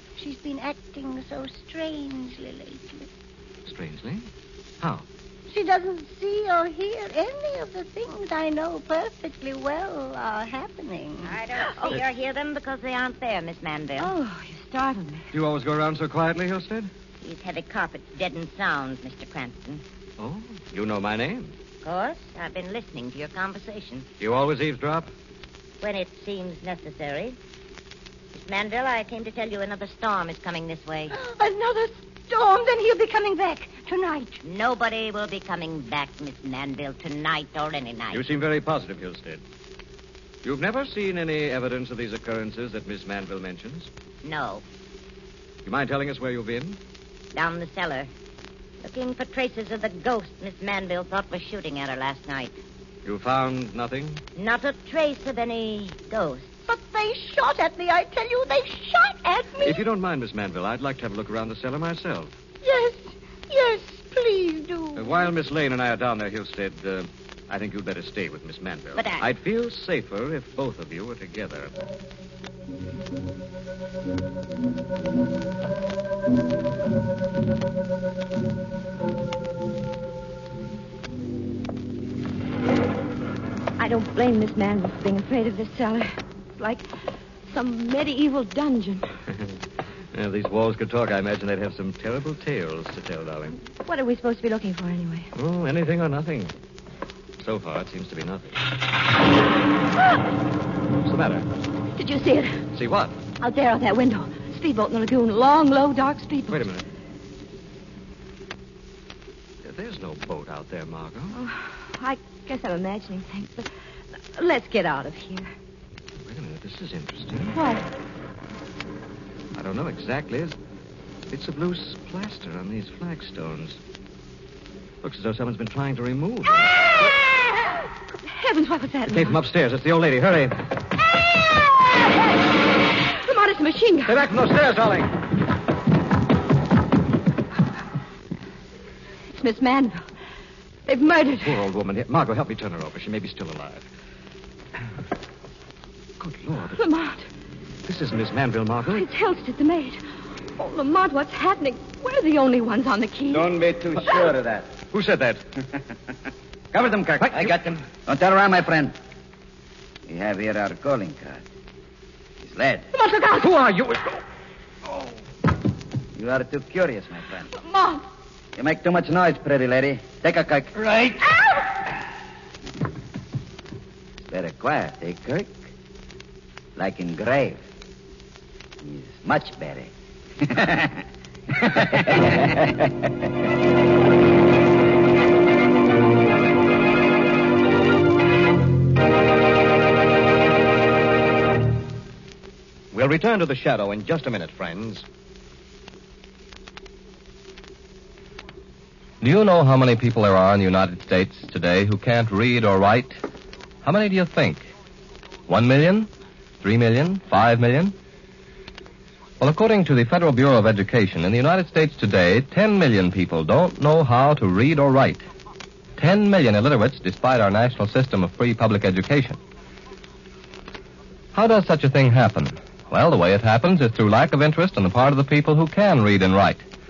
She's been acting so strangely lately. Strangely. How? She doesn't see or hear any of the things I know perfectly well are happening. I don't Oh. see or hear them because they aren't there, Miss Manville. Oh, you startled me. Do you always go around so quietly, Hilstead? These heavy carpets deaden sounds, Mr. Cranston. Oh? You know my name. Of course, I've been listening to your conversation Do you always eavesdrop? when it seems necessary. Miss Manville, I came to tell you another storm is coming this way. Another storm, then he'll be coming back tonight. Nobody will be coming back, Miss Manville, tonight or any night. You seem very positive, Hilstead. You've never seen any evidence of these occurrences that Miss Manville mentions. No, You mind telling us where you've been? down the cellar. Looking for traces of the ghost Miss Manville thought was shooting at her last night. You found nothing? Not a trace of any ghost. But they shot at me, I tell you. They shot at me. If you don't mind, Miss Manville, I'd like to have a look around the cellar myself. Yes, yes, please do. Uh, while Miss Lane and I are down there, Hilstead, uh, I think you'd better stay with Miss Manville. But I- I'd feel safer if both of you were together. I don't blame Miss Manville for being afraid of this cellar. It's like some medieval dungeon. if Uh, these walls could talk, I imagine they'd have some terrible tales to tell, darling. What are we supposed to be looking for anyway? Oh, anything or nothing. So far, it seems to be nothing. What's the matter? Did you see it? See what? Out there out that window. Speedboat in the lagoon. Long, low, dark speedboat. Wait a minute. Uh, There's no boat out there, Margot. Oh, I guess I'm imagining things, but let's get out of here. Wait a minute. This is interesting. What? I don't know exactly. It's, it's of loose plaster on these flagstones. Looks as though someone's been trying to remove them. Heavens, what was that? It came from upstairs. It's the old lady. Hurry. Stay Come on, it's a machine gun. back from those stairs, darling. It's Miss Manville. They've murdered her. Poor old woman. Here, Margot, help me turn her over. She may be still alive. Good Lord. Lamont. This isn't Miss Manville, Margot. It's Helsted, the maid. Oh, Lamont, what's happening? We're the only ones on the key. Don't be too sure of that. Who said that? Cover them, Kirk. I got them. Don't turn around, my friend. We have here our calling card. It's lead. Lamont, look out. Who are you? You are too curious, my friend. Lamont. You make too much noise, pretty lady. Take a Kirk. Right. It's very quiet, eh, Kirk? Like in grave. He's much better. We'll return to the shadow in just a minute, friends. Do you know how many people there are in the United States today who can't read or write? How many do you think? One million? Three million? Five million? Well, according to the Federal Bureau of Education, in the United States today, ten million people don't know how to read or write. Ten million illiterates, despite our national system of free public education. How does such a thing happen? Well, the way it happens is through lack of interest on the part of the people who can read and write.